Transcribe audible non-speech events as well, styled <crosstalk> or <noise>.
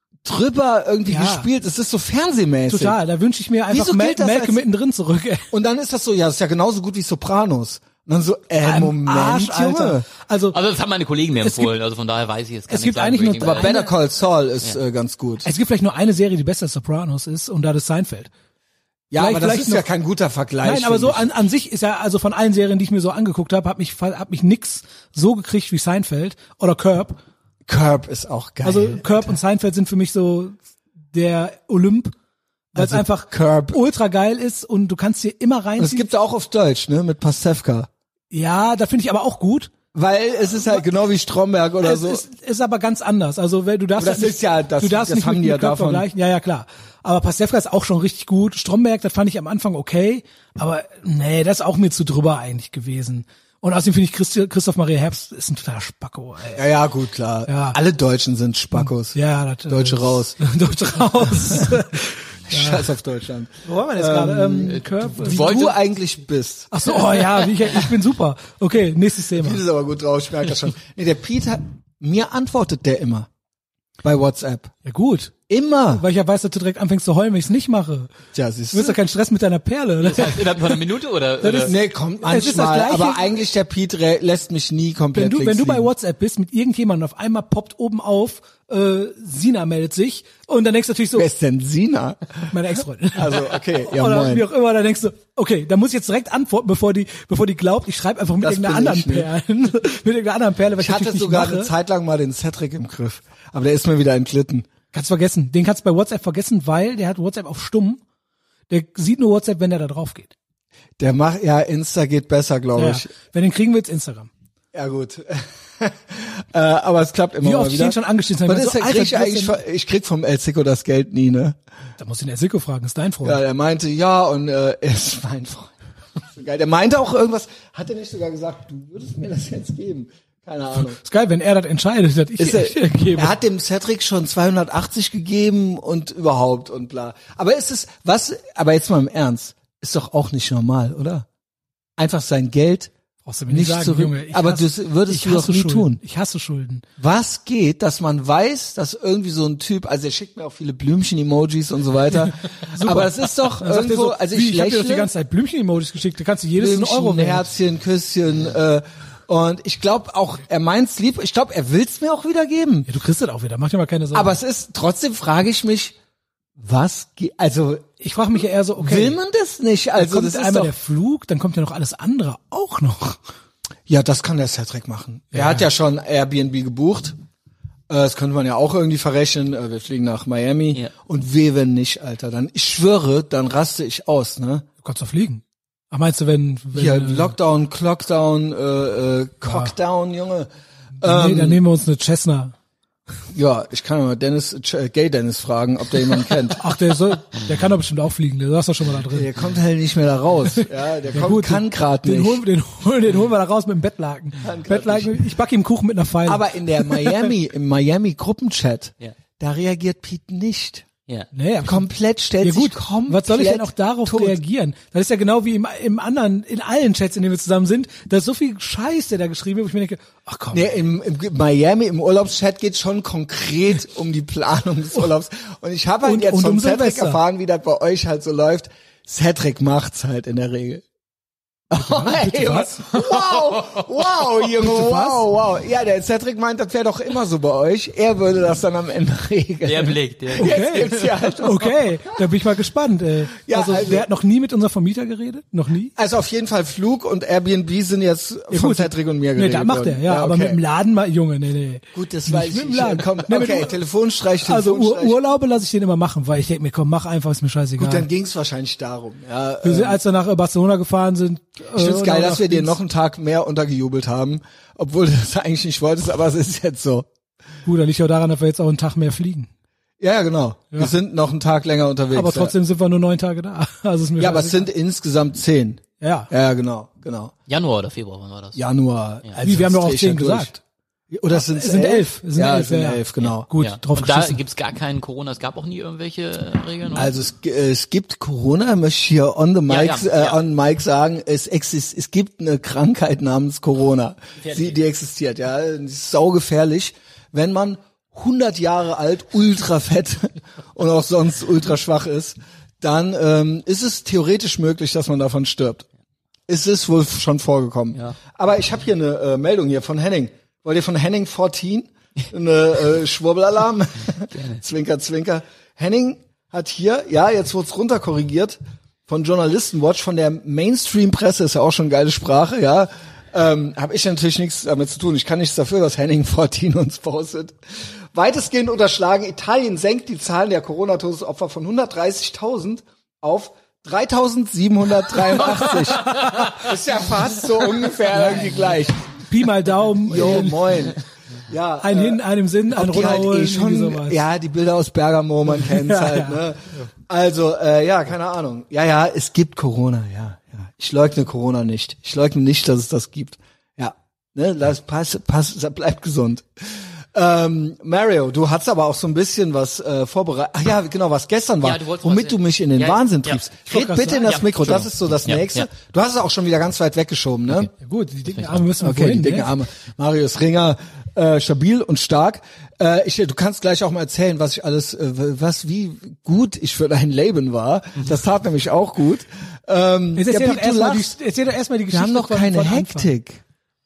drüber irgendwie Ja. gespielt. Es ist so fernsehmäßig. Total, da wünsche ich mir einfach Wieso Mal gilt das als- Malcolm mittendrin zurück. ey. Und dann ist das so, ja, das ist ja genauso gut wie Sopranos. Und dann so, äh, <laughs> Am Moment, Arsch, Junge. Alter. Also Aber das haben meine Kollegen mir Es empfohlen, also von daher weiß ich jetzt gar es nicht. gibt sagen, eigentlich nur Breaking Bad. drei- Better Call Saul ist äh, ganz gut. es gibt vielleicht nur eine Serie, die besser als Sopranos ist und da das Seinfeld. Ja, vielleicht- aber das vielleicht ist ja noch- kein guter Vergleich. Nein, finde aber so ich. an, an sich ist ja, also von allen Serien, die ich mir so angeguckt habe, hat mich, hat mich nix so gekriegt wie Seinfeld oder Curb. Curb ist auch geil. Also Curb und Seinfeld sind für mich so der Olymp, weil es Also einfach Curb. ultra geil ist und du kannst dir immer Und es reinziehen. gibt auch auf Deutsch, ne, mit Pastewka. ja, da finde ich aber auch gut. Weil es ist halt genau wie Stromberg oder Es so. ist, ist aber ganz anders. Also weil du darfst Aber das halt nicht, ist ja- das- du darfst das nicht haben mit, die ja mit Curb davon. vergleichen. Ja, ja, klar. Aber Pastewka ist auch schon richtig gut. Stromberg, das fand ich am Anfang okay, aber nee, das ist auch mir zu drüber eigentlich gewesen. Und außerdem finde ich Christi, Christoph Maria Herbst ist ein totaler Spacko. ja, Ey. ja, gut, klar. Ja. Alle Deutschen sind Spackos. Ja, das, Deutsche raus. <laughs> Deutsche <laughs> raus. Scheiß auf Deutschland. Wo waren wir jetzt gerade? Äh, Ähm, Curb. Wie Wollte- du eigentlich bist. Ach so, oh ja, ich, ich bin super. Okay, nächstes Thema. Pete ist aber gut drauf, ich merke das <laughs> schon. Nee, der Pete hat, mir antwortet der immer. Bei WhatsApp. Ja gut, Immer. weil ich ja weiß, dass du direkt anfängst zu heulen, wenn ich es nicht mache. Tja, siehst Du willst doch keinen Stress mit deiner Perle. Oder? Das heißt, <laughs> innerhalb von einer Minute oder? oder? Nee, kommt Es ist das manchmal, Gleiche- aber eigentlich der Pete re- lässt mich nie komplett <laughs> Wenn du, links wenn du bei liegen. WhatsApp bist mit irgendjemandem, auf einmal poppt oben auf, äh, Sina meldet sich und dann denkst du natürlich so, Wer ist denn Sina? meine Ex-Freundin. Also, okay, <laughs> ja Oder wie moin. auch immer, dann denkst du, okay, da muss ich jetzt direkt antworten, bevor die, bevor die glaubt, ich schreibe einfach mit Das irgendeiner bin ich anderen Perle. <laughs> mit irgendeiner anderen Perle, weil ich, Ich hatte natürlich sogar nicht eine mache. Zeit lang mal den Cedric im Griff. Aber der ist mir wieder entglitten. Kannst vergessen. Den kannst du bei WhatsApp vergessen, weil der hat WhatsApp auf stumm. Der sieht nur WhatsApp, wenn der da drauf geht. Der macht, ja, Insta geht besser, glaube Ja. ich. Wenn den kriegen wir jetzt Instagram. Ja gut. <laughs> äh, aber es klappt immer Wie mal oft ich wieder. den schon angeschnitten habe. Was ist Ich denn, meine so, krieg ich, Alter, du eigentlich, hast von- ich krieg vom El Zico das Geld nie, ne? Da muss ich den Silke fragen, ist dein Freund. Ja, der meinte, ja, und äh, <laughs> er ist mein Freund. So geil. Der meinte auch irgendwas, hat er nicht sogar gesagt, du würdest mir das jetzt geben? Keine Ahnung. Ist geil, wenn er das entscheidet, dass ich Ist echt <laughs> er, ergebe. er hat dem Cedric schon 280 gegeben und überhaupt und bla. Aber ist es, was, aber jetzt mal im Ernst, ist doch auch nicht normal, oder? Einfach sein Geld Brauchst du mir nicht sagen, zurück. Junge, ich aber hasse- das würdest ich du doch hasse nie Schulden. tun. Ich hasse Schulden. Was geht, dass man weiß, dass irgendwie so ein Typ, also er schickt mir auch viele Blümchen-Emojis und so <laughs> weiter, aber das ist doch Dann sagt er irgendwo, so, also wie, ich ich hab dir doch die lächle, ganze Zeit Blümchen-Emojis geschickt, da kannst du jedes einen Blümchen, Euro mehr. Herzchen, Küsschen, äh, und ich glaube auch, er meint's lieb, ich glaube, er will's mir auch wieder geben. Ja, du kriegst das auch wieder, mach dir mal keine Sorgen. Aber es ist, trotzdem frage ich mich, was geht, also ich frage mich ja eher so, okay, will man das nicht? Also kommt das ist einmal doch, der Flug, dann kommt ja noch alles andere auch noch. ja, das kann der Cedric machen. Er Ja. hat ja schon Airbnb gebucht. Äh, Das könnte man ja auch irgendwie verrechnen. Äh, Wir fliegen nach Miami. Ja. Und weh, wenn nicht, Alter. Dann, ich schwöre, dann raste ich aus, ne? Du kannst doch fliegen. Ach, meinst du, wenn... wenn Hier, äh, Lockdown, Clockdown, äh, äh, Cockdown, Junge. dann, nee, dann ähm, nehmen wir uns eine Cessna. Ja, ich kann mal Dennis, äh, Gay Dennis fragen, ob der jemanden kennt. Ach, der soll, der kann doch bestimmt auch fliegen, <laughs> der saß doch schon mal da drin. Der kommt halt nicht mehr da raus. Ja, der kommt, kann den- grad den nicht. Holen, den, holen, den holen wir da raus mit dem Bettlaken. Bettlaken, ich backe ihm Kuchen mit einer Pfeile. Aber in der Miami, im Miami Gruppenchat, Ja. da reagiert Pete nicht. Ja. nee, aber Komplett stellt ja gut, sich komplett was soll ich denn auch darauf tot. reagieren? Das ist ja genau wie im, im anderen, in allen Chats, in denen wir zusammen sind, da ist so viel Scheiß, der da geschrieben wird, wo ich mir denke, ach komm, Nee, im, im Miami im Urlaubschat geht schon konkret um die Planung des Urlaubs. Und ich habe halt Und- jetzt und von um Cedric Silvester. erfahren, wie das bei euch halt so läuft. Cedric macht's halt in der Regel. Oh, ey, was? Wow, <laughs> wow, Junge, wow, wow. Ja, der Cedric meint, das wäre doch immer so bei euch. Er würde das dann am Ende <laughs> regeln. Der Blick, der Blick. Jetzt gibt's ja <laughs> halt noch- okay, da bin ich mal gespannt. Ey. Ja, also, also- der hat noch nie mit unserem Vermieter geredet, noch nie. Also auf jeden Fall Flug und Airbnb sind jetzt von Cedric und mir Nee, geregelt da macht er, worden. ja, aber okay. mit dem Laden mal, Junge, nee, nee. Gut, das weiß Nicht ich. mit dem nicht. Laden. Komm, Nee, mit okay, Ur- Telefonstreich, Also Ur Telefonstreich. Urlaube lasse ich den immer machen, weil ich denke mir, komm, mach einfach, ist mir scheißegal. Gut, dann ging's wahrscheinlich darum. Ja, wir äh, sind, als wir nach äh, Barcelona gefahren sind. äh, ich Oh, find's geil, dass wir dir den noch einen Tag mehr untergejubelt haben, obwohl du das eigentlich nicht wolltest, aber es ist jetzt so. Gut, dann liegt ja auch daran, dass wir jetzt auch einen Tag mehr fliegen. Ja, ja, genau. Wir sind noch einen Tag länger unterwegs. Aber trotzdem sind wir nur neun Tage da. <laughs> Also ist mir Ja, ja aber es scheißegal. sind insgesamt zehn. ja. Ja, ja, genau, genau. Januar oder Februar wann war das? Januar. Wie, wir haben doch das dreh auch ich ja zehn durch. gesagt. Oder es sind Es sind elf. Es sind Äh, ja, elf, es sind ja, ja. elf, genau. Gut, ja. drauf Und da geschissen. gibt's gar keinen Corona, es gab auch nie irgendwelche äh, Regeln. oder? Also es, äh, es gibt Corona, möchte ich hier on the mic, Ja, ja, ja. Äh, on mic sagen, es, exist, es gibt eine Krankheit namens Corona. Sie, die existiert, ja. Die Ist saugefährlich, wenn man 100 Jahre alt, ultra fett <laughs> und auch sonst ultra schwach ist, dann ähm, ist es theoretisch möglich, dass man davon stirbt. Es ist wohl schon vorgekommen. Ja. Aber ich habe hier eine äh, Meldung hier von Henning. Wollt ihr von Henning 14 eine äh, Schwurbelalarm? <laughs> zwinker, zwinker. Henning hat hier, ja, jetzt wird's runterkorrigiert von Journalistenwatch, von der Mainstream-Presse, ist ja auch schon geile Sprache, ja. Ähm, habe ich natürlich nichts damit zu tun. Ich kann nichts dafür, was Henning 14 uns postet. Weitestgehend unterschlagen, Italien senkt die Zahlen der Corona-Todesopfer von 130.000 auf 3.783. ist ja fast so ungefähr irgendwie gleich. Pi mal Daumen, <laughs> Jo, in- moin. Ja, ein äh, hin, einem Sinn, ein ob die halt runterholen, eh irgendwie schon, sowas. ja, die Bilder aus Bergamo, <laughs> man kennt's Ja, halt, ja. ne? Also, äh, ja, keine Ahnung. Ja, ja, es gibt Corona, ja, ja. Ich leugne Corona nicht. Ich leugne nicht, dass es das gibt. Ja, ne, lass, pass, pass, bleib gesund. Ähm, Mario, du hast aber auch so ein bisschen was äh, vorbereitet. Ach ja, genau, was gestern war, Ja, du wolltest was womit du sehen. mich in den Ja, Wahnsinn ja. triebst. Ich wollt Red grad bitte in sagen, das ja, Mikro, das Entschuldigung. ist so das Ja, nächste. ja. Du hast es auch schon wieder ganz weit weggeschoben, ne? Ja, gut, die dicken Arme müssen Okay, wohin, die ah, dicken ne? Arme. Marius Ringer, äh, stabil und stark. Äh, ich, du kannst gleich auch mal erzählen, was ich alles, äh, was, wie gut ich für dein Leben war. Das tat nämlich auch gut. Ähm, Jetzt erzähl, ja, doch Piet, du erstmal lachst. die, erzähl doch erstmal wir die Geschichte haben doch von- keine von Anfang. Hektik.